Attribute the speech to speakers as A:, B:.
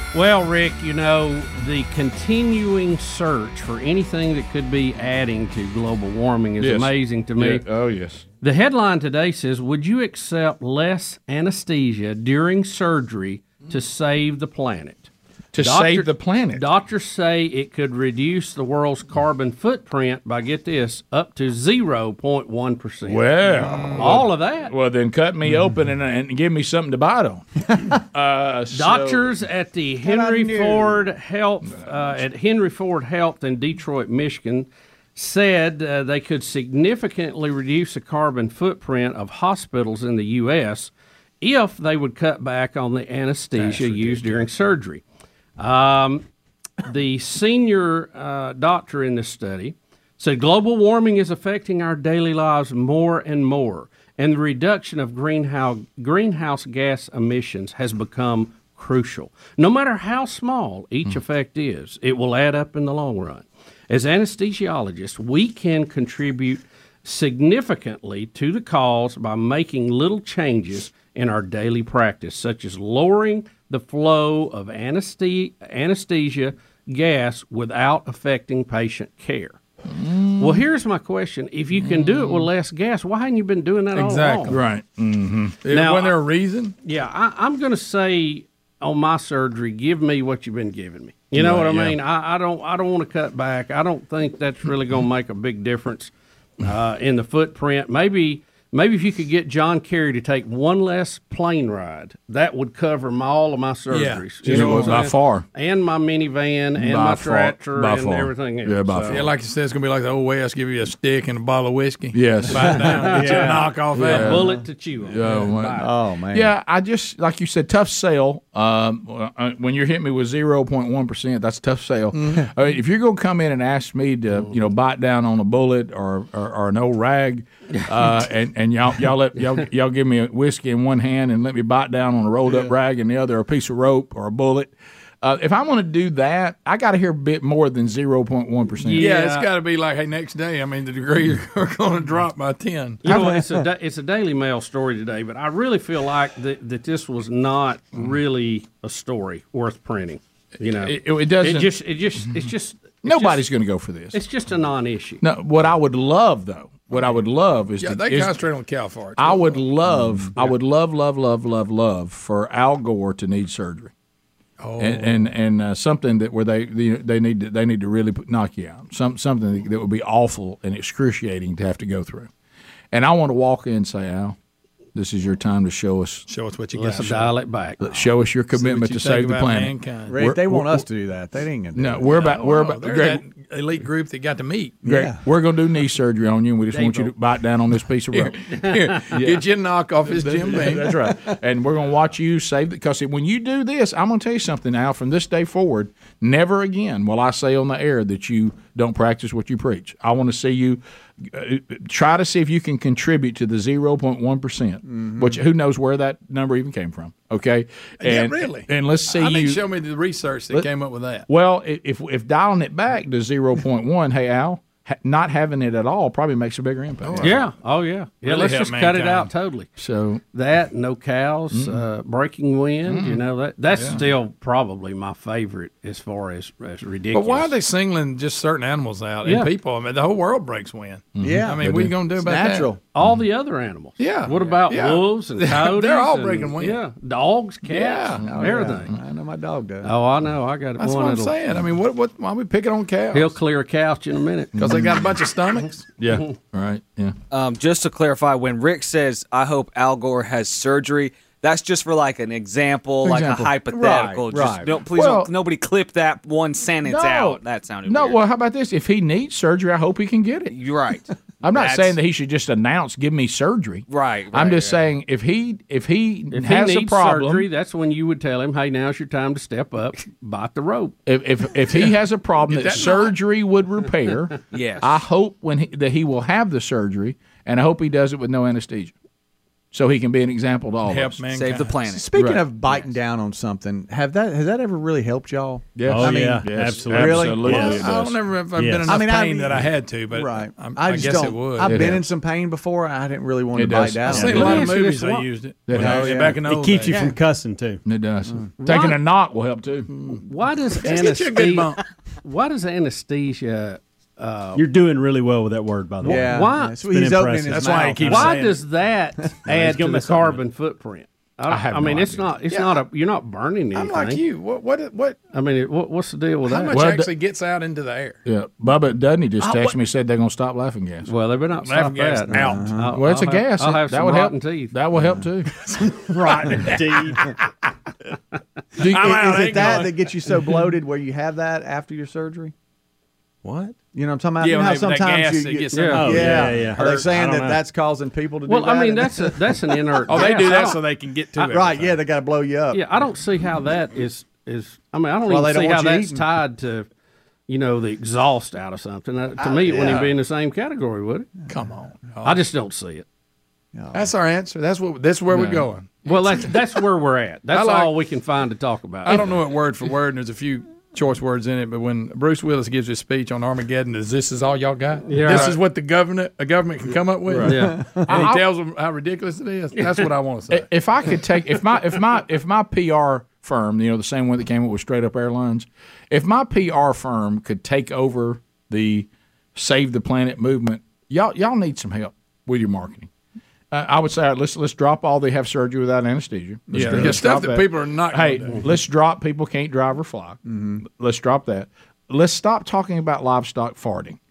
A: Well, Rick, you know, the continuing search for anything that could be adding to global warming is
B: Yes.
A: amazing to me.
B: Yeah. Oh yes.
A: The headline today says Would you accept less anesthesia during surgery to save the planet?
B: To save the planet.
A: Doctors say it could reduce the world's carbon footprint by, get this, up to 0.1%.
B: Well,
A: all of that.
B: Well, then cut me open and, and give me something to bite on. Uh, so-
A: Doctors at the
B: That I
A: Henry
B: knew.
A: Ford Health uh, at Henry Ford Health in Detroit, Michigan, said uh, they could significantly reduce the carbon footprint of hospitals in the U.S. if they would cut back on the anesthesia used during surgery. Um, the senior uh, doctor in this study said global warming is affecting our daily lives more and more, and the reduction of greenhouse, greenhouse gas emissions has become crucial. No matter how small each effect is, it will add up in the long run. As anesthesiologists, we can contribute significantly to the cause by making little changes in our daily practice, such as lowering the flow of anesthe- anesthesia gas without affecting patient care.
B: Mm.
A: Well, here's my question: If you can do it with less gas, why haven't you been doing that all
C: Exactly.
A: along?
C: Right.
B: Mm-hmm.
A: Now,
C: Wasn't there a reason?
A: Yeah, I, I'm going to say on my surgery, give me what you've been giving me. You know
C: Right,
A: what I
C: yeah.
A: mean? I, I don't. I don't want to cut back. I don't think that's really going to make a big difference uh, in the footprint. Maybe. Maybe if you could get John Kerry to take one less plane ride, that would cover my, all of my surgeries.
C: just
A: what I'm
C: by
A: saying?
C: far.
A: and my minivan and my tractor and everything else. so.
C: Yeah, like you said, it's gonna be like the old West. Give you a stick and a bottle of whiskey.
B: Yes.
C: Bite down, get your knock off that
B: Yeah, man. Yeah, I just like you said, tough sale. Um, uh, when you're hitting me with zero point one percent, that's a tough sale.
C: Mhm.
B: I mean, if you're gonna come in and ask me to, you know, bite down on a bullet or or, or an old rag, uh, and and y'all y'all let y'all y'all give me a whiskey in one hand and let me bite down on a rolled up rag in the other, or a piece of rope or a bullet. Uh, if I want to do that, I got to hear a bit more than zero point one percent.
C: Yeah, it's got to be like, hey, next day. I mean, the degrees are going to drop by ten.
A: You know, what, it's a da- it's a Daily Mail story today, but I really feel like that, that this was not
C: Mm-hmm.
A: really a story worth printing. You know,
B: It- it- it doesn't-
A: It just it just it's just it's
B: Nobody's
A: just-
B: going to go for this.
A: It's just a non-issue.
B: No, what I would love though, what I would love is
C: Yeah,
B: to,
C: they
B: is-
C: concentrate on cow farts.
B: I would love, I would love, love, love, love, love for Al Gore to need surgery.
C: Oh.
B: and and, and uh, something that where they they, they need to, they need to really put, knock you out. Some something that would be awful and excruciating to have to go through. And I want to walk in and say, Al, this is your time to show us
C: Show us what you
B: Let's
C: got.
B: dial it back. show us your
C: See what
B: commitment
C: you
B: to
C: think
B: save the
C: about
B: planet.
C: mankind.
D: Rick,
B: We're-
D: they want
B: we're-
D: us to do that. They ain't gonna. Do
B: No,
D: it.
B: we're about we're about
C: They're
B: Greg,
C: that elite group that got to meet.
B: Greg, we're going to do knee surgery on you, and we just want you to
C: Dable.
B: bite down on this piece of rope.
C: Here, get your knock off his Jim Beam.
B: That's right. And we're going to watch you save it because when you do this, I'm going to tell you something, Al. From this day forward, never again will I say on the air that you don't practice what you preach. I want to see you uh, try to see if you can contribute to the 0one percent, which who knows where that number even came from. Okay,
C: Yeah,
B: and,
C: really.
B: And let's see
C: I mean,
B: you
C: show me the research that
B: Let-
C: came up with that.
B: well, i- if if dialing it back to zero point one, hey Al, ha- not having it at all probably makes a bigger impact.
A: Yeah. Oh, yeah. Yeah.
B: Really
A: let's
B: help
A: just cut it
B: mankind.
A: out totally.
B: So
A: that no cows,
B: Mm.
A: uh, breaking wind. You
C: Mm.
A: know that that's
C: mm-hmm. Yeah.
A: still probably my favorite as far as as
C: But
A: ridiculous.
C: why are they singling just certain animals out
A: Yeah.
C: and people? I mean, the whole world breaks wind.
B: Mm-hmm.
C: I mean, what are you going to do about that?
A: All the other animals.
C: Yeah.
A: What about
C: Yeah.
A: wolves and
C: They're
A: coyotes?
C: all
A: and-
C: breaking wind.
A: Yeah. Dogs, cats,
C: Yeah.
A: and
C: Oh, yeah.
A: everything.
D: I know my dog does.
A: Oh, I know. I got
C: That's
A: one.
C: what I'm
A: that'll-
C: saying. I mean, what, what, why are we picking on cows?
A: he'll clear a couch in a minute
C: 'Cause they got a bunch of stomachs.
B: Yeah. right. Yeah.
E: Um, just to clarify, when Rick says, "I hope Al Gore has surgery," that's just for like an example,
B: For
E: like
B: example.
E: a hypothetical.
B: Right,
E: just
B: right.
E: don't please
B: Well-
E: don't nobody clip that one sentence
B: No.
E: out. That sounded
B: No,
E: weird.
B: well, how about this? If he needs surgery, I hope he can get it.
E: You're right.
B: I'm not
E: That's-
B: saying that he should just announce, "Give me surgery."
E: Right.
B: I'm just saying if he if he
A: If
B: has
A: he needs
B: a problem,
A: surgery, that's when you would tell him, "Hey, now's your time to step up, bite the rope."
B: If if, if he has a problem
A: Get
B: that,
A: that
B: surgery would repair,
A: Yes.
B: I hope when he, that he will have the surgery, and I hope he does it with no anesthesia, so he can be an example to all
C: Help
B: of us.
C: mankind. Save the planet.
D: Speaking
B: Right.
D: of biting down on something, have that has that ever really helped y'all?
B: Yes. Oh, yeah. Yes.
D: Really?
B: Absolutely Yes. it
C: I don't ever have I've been in enough pain that I had to, but
D: right.
C: I, I,
D: just
C: guess
D: don't,
C: it would.
D: I've been in some pain before. I didn't really want
C: It
D: to bite
C: does.
D: down.
C: I've seen a lot of movies they used it. That When I was helps. back in the
F: It
C: old
F: keeps
C: days.
F: you
C: Yeah. Mm.
F: from cussing too.
B: It does. Taking a knock will help too.
A: Why does
C: Just get you a good bump.
A: anesthesia? Why does anesthesia? Uh,
F: You're doing really well with that word, by the way.
A: Yeah. Why-
F: It's
A: That's what
F: been
A: he's opening
F: impressive.
A: his That's why he mouth. keeps Why saying it. does that add to the carbon footprint? I,
C: have
A: I mean,
C: no
A: it's not. It's not a. You're not burning anything.
C: I'm like you. What? What? What?
A: I mean, it, what, what's the deal with
C: How
A: that?
C: much
B: Well,
C: actually gets out into the air?
B: Yeah, Bubba Dudney just
C: I
B: texted
C: wa-
B: me said they're gonna stop laughing gas.
A: Well, they better not
C: Laughing stop gas that. out.
A: I'll-
B: well, it's
A: I'll
B: a
A: have-
B: gas.
A: I'll have
B: that
A: some
B: would help.
A: rotten teeth.
B: That will help too.
D: Rotten
F: teeth.
D: Do you,
C: I'm out,
D: is
C: I
D: it
C: ain't
D: that
C: going.
D: that gets you so bloated where you have that after your surgery?
F: What?
D: You know what I'm talking about?
C: Yeah,
D: you know how
C: when they- that
D: sometimes
C: gas
D: you,
C: that
D: you-
C: gets in-
D: yeah,
C: Oh, yeah, yeah,
D: Are they
C: hurt. I
D: saying
C: don't
D: that
C: know.
D: that's causing people to do
A: Well,
D: that?
A: I mean, that's a that's an inert.
C: Oh, they
A: gas.
C: do
A: I
C: that
A: don't-
C: so they can get to
A: I-
C: it.
D: Uh, right, yeah, they got to blow you up.
A: Yeah, I don't see how that is is. I mean, I don't
D: Well, they
A: even
D: don't
A: see
D: want
A: how
D: you
A: that's
D: eating.
A: tied to, you know, the exhaust out of something. That- to
C: I-
A: me, it wouldn't even
C: yeah.
A: be in the same category, would it?
C: Come on.
A: I just don't see it.
C: That's our answer. That's what. That's where we're
A: No.
C: going.
A: Well, that's that's where we're at.
C: I
A: That's
C: like-
A: all we can find to talk about.
C: I don't know it word for word, and there's a few choice words in it. But when Bruce Willis gives his speech on Armageddon, is this is all y'all got?
A: Yeah.
C: this
A: Right.
C: is what the government a government can come up with.
A: Right. Yeah.
C: and
B: I-
C: he tells them how ridiculous it is. That's what I want to say.
B: If I could take if my if my if my PR firm, you know, the same one that came up with Straight Up Airlines, if my PR firm could take over the Save the Planet movement, y'all y'all need some help with your marketing. Uh, I would say all right, let's let's drop all they have surgery without anesthesia. Let's
C: Yeah,
B: dro-
C: yeah,
B: let's
C: stuff
B: drop
C: that people are not
B: Hey,
C: gonna do.
B: let's drop people can't drive or fly. Let's drop that. Let's stop talking about livestock farting.